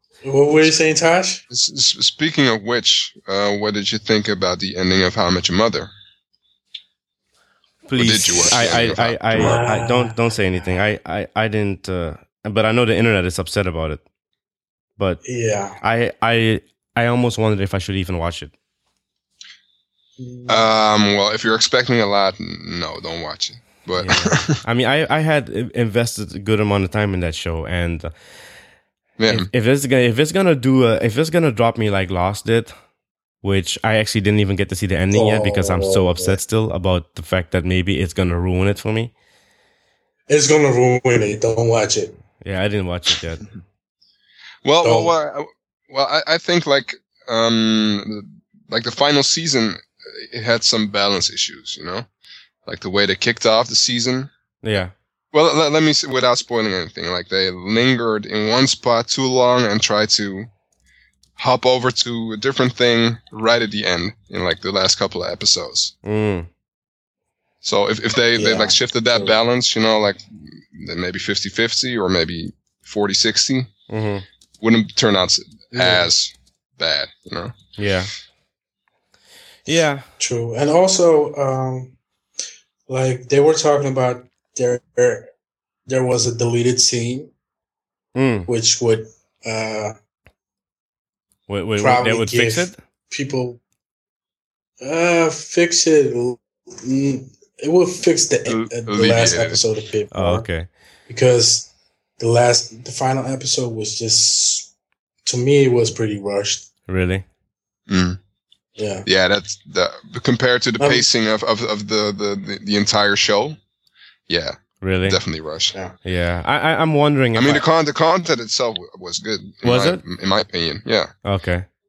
what were you saying, Tosh? S- s- Speaking of which, uh, what did you think about the ending of How Much Your Mother? Please, did you watch I, it? I, I, I, I, don't don't say anything. I, I, I didn't. Uh, but I know the internet is upset about it. But Yeah. I I I almost wondered if I should even watch it. Um, well, if you're expecting a lot, n- no, don't watch it. But Yeah. I mean, I I had i- invested a good amount of time in that show, and yeah, if, if it's gonna if it's gonna do a, if it's gonna drop me like Lost did, which I actually didn't even get to see the ending yet because I'm so Oh. upset still about the fact that maybe it's gonna ruin it for me. It's gonna ruin it. Don't watch it. Yeah, I didn't watch it yet. well, well, Don't. well, I, well, I, I think like um, like the final season, it had some balance issues. You know, like the way they kicked off the season. Yeah, Well, let, let me see, without spoiling anything. Like they lingered in one spot too long and tried to hop over to a different thing right at the end in like the last couple of episodes. mm, So if, if they, they Yeah. like shifted that True. balance, you know, like then maybe 50-50 or maybe 40-60 hmm wouldn't turn out s- as bad, you know? yeah, yeah. True, and also, um, like they were talking about there, there was a deleted scene Mm. which would uh, Wait, wait, wait, Probably that would fix give- it. people uh, fix it. Mm, It will fix the, uh, the last Alleviated. episode of Pip Oh, okay. because the last the final episode was just to me it was pretty rushed. Really? Mm. Yeah, Yeah, that's the, compared to the Um, pacing of, of, of the, the, the, the entire show. Yeah, Really? definitely rush. Yeah. I, I I'm wondering. I if mean, the, con- the content itself w- was good. in Was my- it? In my opinion, yeah. okay.